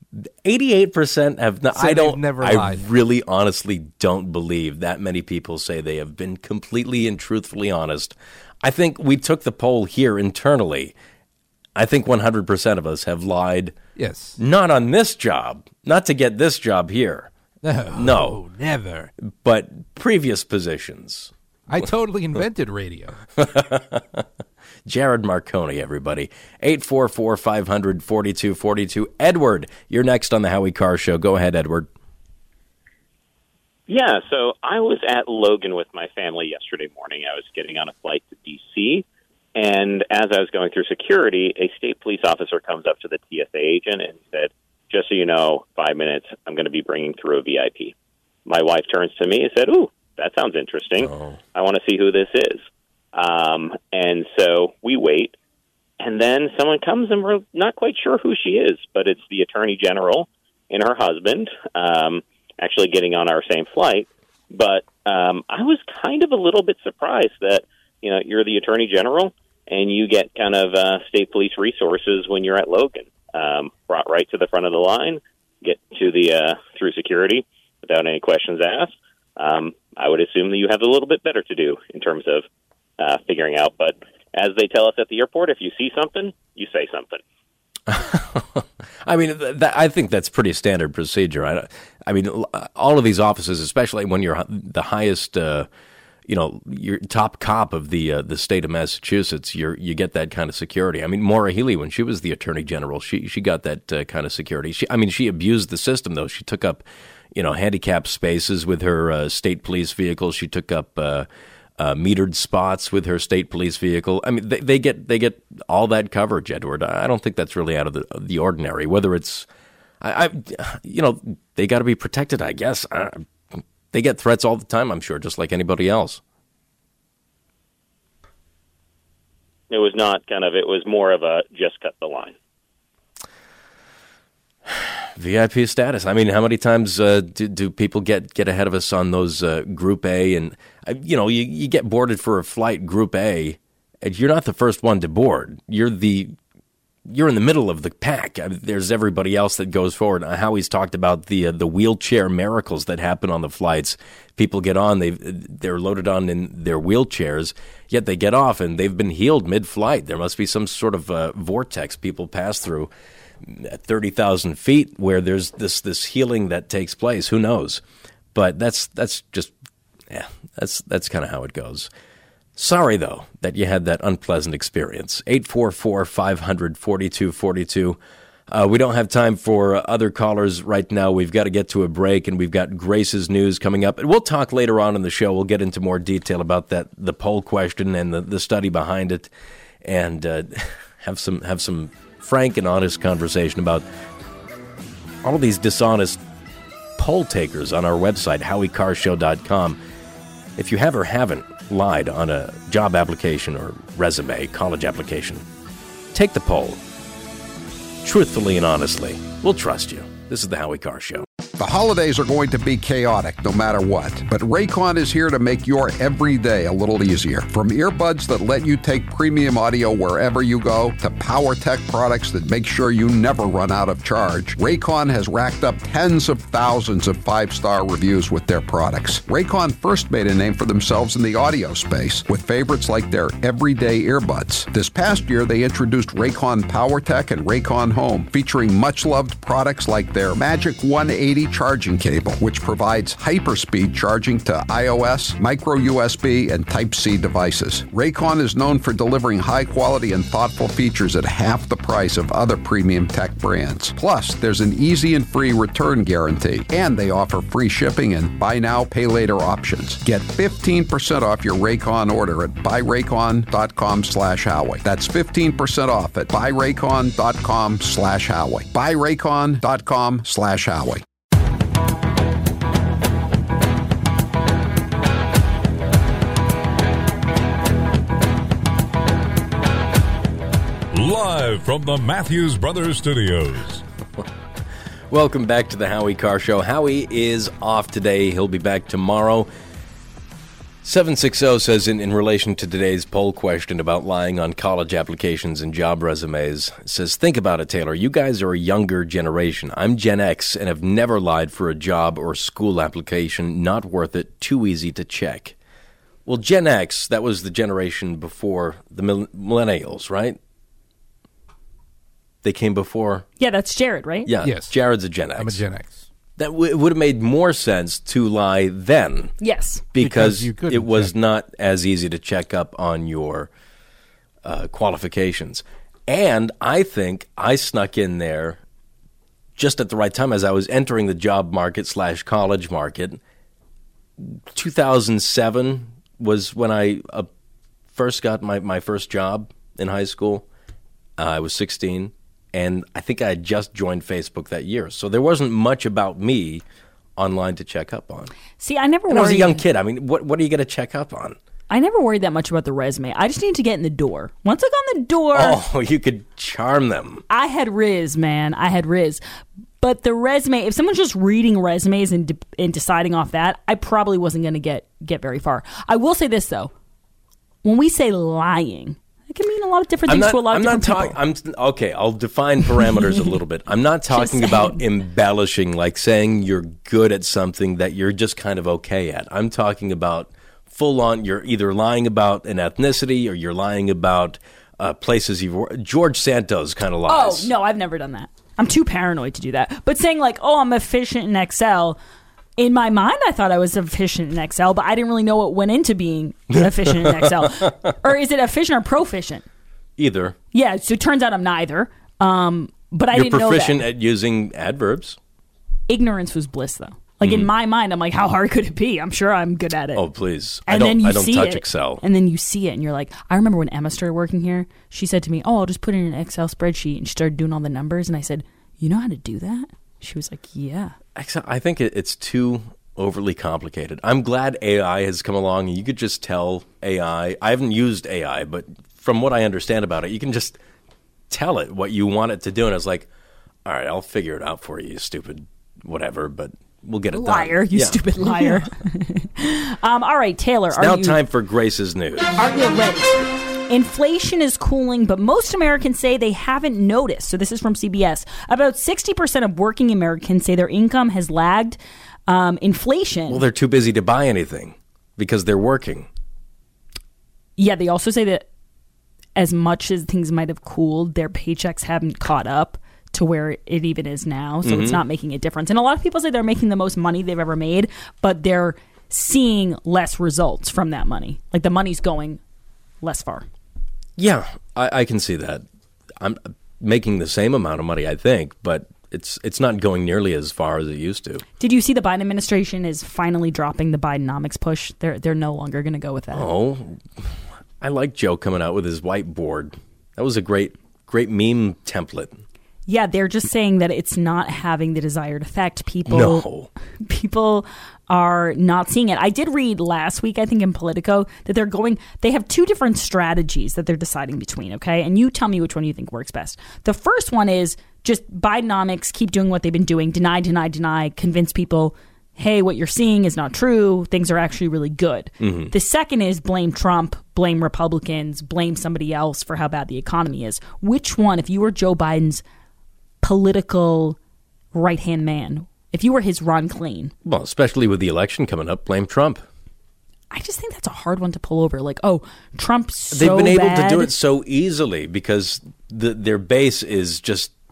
88% have not. I don't never I lied. really honestly don't believe that many people say they have been completely and truthfully honest. I think we took the poll here internally. I think 100% of us have lied. Yes. Not on this job, not to get this job here. No, no, never. But previous positions. I totally invented radio. Jared Marconi, everybody. 844 500 4242. Edward, you're next on the Howie Carr Show. Go ahead, Edward. Yeah, so I was at Logan with my family yesterday morning. I was getting on a flight to D.C., and as I was going through security, a state police officer comes up to the TSA agent and said, just so you know, five minutes, I'm going to be bringing through a VIP. My wife turns to me and said, Ooh, that sounds interesting. Oh. I want to see who this is. Um, and so we wait. And then someone comes, and we're not quite sure who she is, but it's the attorney general and her husband um, actually getting on our same flight. But um, I was kind of a little bit surprised that you know you're the attorney general and you get kind of uh, state police resources when you're at Logan um, brought right to the front of the line, get to the uh, through security without any questions asked. Um, I would assume that you have a little bit better to do in terms of uh, figuring out. But as they tell us at the airport, if you see something, you say something. I mean, th- that, I think that's pretty standard procedure. I, I mean, all of these offices, especially when you're the highest. Uh, you know, your top cop of the uh, the state of Massachusetts, you you get that kind of security. I mean, Maura Healey, when she was the attorney general, she she got that uh, kind of security. She, I mean, she abused the system though. She took up, you know, handicapped spaces with her uh, state police vehicle. She took up uh, uh, metered spots with her state police vehicle. I mean, they, they get they get all that coverage, Edward. I don't think that's really out of the the ordinary. Whether it's, I, I you know, they got to be protected. I guess. I, they get threats all the time, I'm sure, just like anybody else. It was not kind of, it was more of a just cut the line. VIP status. I mean, how many times uh, do, do people get, get ahead of us on those uh, Group A? And, uh, you know, you, you get boarded for a flight Group A, and you're not the first one to board. You're the you're in the middle of the pack. There's everybody else that goes forward. Howie's talked about the uh, the wheelchair miracles that happen on the flights. People get on, they they're loaded on in their wheelchairs, yet they get off and they've been healed mid-flight. There must be some sort of uh, vortex people pass through at thirty thousand feet where there's this this healing that takes place. Who knows? But that's that's just yeah, that's that's kind of how it goes. Sorry, though, that you had that unpleasant experience. 844 500 4242. Uh, we don't have time for other callers right now. We've got to get to a break, and we've got Grace's news coming up. And we'll talk later on in the show. We'll get into more detail about that, the poll question and the, the study behind it, and uh, have some have some frank and honest conversation about all these dishonest poll takers on our website, howiecarrshow.com. If you have or haven't lied on a job application or resume, college application, take the poll. Truthfully and honestly, we'll trust you. This is the Howie Carr Show. The holidays are going to be chaotic no matter what, but Raycon is here to make your everyday a little easier. From earbuds that let you take premium audio wherever you go to power tech products that make sure you never run out of charge, Raycon has racked up tens of thousands of five star reviews with their products. Raycon first made a name for themselves in the audio space with favorites like their everyday earbuds. This past year, they introduced Raycon PowerTech and Raycon Home, featuring much loved products like their Magic 180 charging cable, which provides hyperspeed charging to iOS, micro USB, and Type C devices. Raycon is known for delivering high quality and thoughtful features at half the price of other premium tech brands. Plus, there's an easy and free return guarantee, and they offer free shipping and buy now, pay later options. Get 15% off your Raycon order at buyraycon.com slash Howie. That's 15% off at buyraycon.com slash Howie. Buyraycon.com slash Howie. Live from the Matthews Brothers Studios. Welcome back to the Howie Carr Show. Howie is off today. He'll be back tomorrow. 760 says, in, in relation to today's poll question about lying on college applications and job resumes, says, Think about it, Taylor. You guys are a younger generation. I'm Gen X and have never lied for a job or school application. Not worth it. Too easy to check. Well, Gen X, that was the generation before the millennials, right? They came before. Yeah, that's Jared, right? Yeah. Yes. Jared's a Gen X. I'm a Gen X. That w- it would have made more sense to lie then. Yes. Because, Because you it was check. not as easy to check up on your uh, qualifications. And I think I snuck in there just at the right time as I was entering the job market slash college market. 2007 was when I uh, first got my, my first job in high school. Uh, I was 16, and I think I had just joined Facebook that year. So there wasn't much about me online to check up on. See, I never And I was a young kid. I mean, what what are you going to check up on? I never worried that much about the resume. I just need to get in the door. Once I got in the door, Oh, you could charm them. I had Riz, man. I had Riz. But the resume, if someone's just reading resumes and, de- and deciding off that, I probably wasn't going to get get very far. I will say this though: when we say lying, it can mean a lot of different I'm things not. to a lot I'm of not different talking. people. I'm okay. I'll define parameters a little bit. I'm not talking about embellishing, like saying you're good at something that you're just kind of okay at. I'm talking about full on. You're either lying about an ethnicity or you're lying about uh, places you've worked. George Santos kind of lies. Oh no, I've never done that. I'm too paranoid to do that. But saying like, "Oh, I'm efficient in Excel." In my mind, I thought I was efficient in Excel, but I didn't really know what went into being efficient in Excel. or is it efficient or proficient? Either Yeah, so it turns out I'm neither. Um, but I you're didn't know proficient that. at using adverbs. Ignorance was bliss, though. Like in my mind, I'm like, how hard could it be? I'm sure I'm good at it. Oh please! I and don't. then you I don't see touch it, Excel. and then you see it, and you're like, I remember when Emma started working here. She said to me, "Oh, I'll just put in an Excel spreadsheet," and she started doing all the numbers. And I said, "You know how to do that?" She was like, "Yeah." Excel, I think it's too overly complicated. I'm glad AI has come along and you could just tell AI. I haven't used AI, but from what I understand about it, you can just tell it what you want it to do. And it's like, all right, I'll figure it out for you, you stupid whatever, but we'll get it done. Liar, done. you Yeah. stupid liar. um, all right, Taylor, It's are now you time for Grace's news. Are you ready? Inflation is cooling, but most Americans say they haven't noticed. So, this is from CBS. About 60% of working Americans say their income has lagged um, inflation. Well, they're too busy to buy anything because they're working. yeah, they also say that as much as things might have cooled, their paychecks haven't caught up to where it even is now. So, it's Mhm. not making a difference. And a lot of people say they're making the most money they've ever made, but they're seeing less results from that money. Like the money's going less far. Yeah, I, I can see that. I'm making the same amount of money, I think, but it's it's not going nearly as far as it used to. Did you see the Biden administration is finally dropping the Bidenomics push? They're they're no longer going to go with that. Oh, I like Joe coming out with his whiteboard. That was a great great meme template. Yeah, they're just saying that it's not having the desired effect. People No. people are not seeing it. I did read last week, I think in Politico, that they're going they have two different strategies that they're deciding between, okay? And you tell me which one you think works best. The first one is just Bidenomics keep doing what they've been doing, deny, deny, deny, convince people, hey, what you're seeing is not true. Things are actually really good. Mm-hmm. The second is blame Trump, blame Republicans, blame somebody else for how bad the economy is. Which one, if you were Joe Biden's political right hand man, if you were his Ron Klain, Well, especially with the election coming up, blame Trump. I just think that's a hard one to pull over. Like, oh, Trump's so They've been able bad. to do it so easily because the, their base is just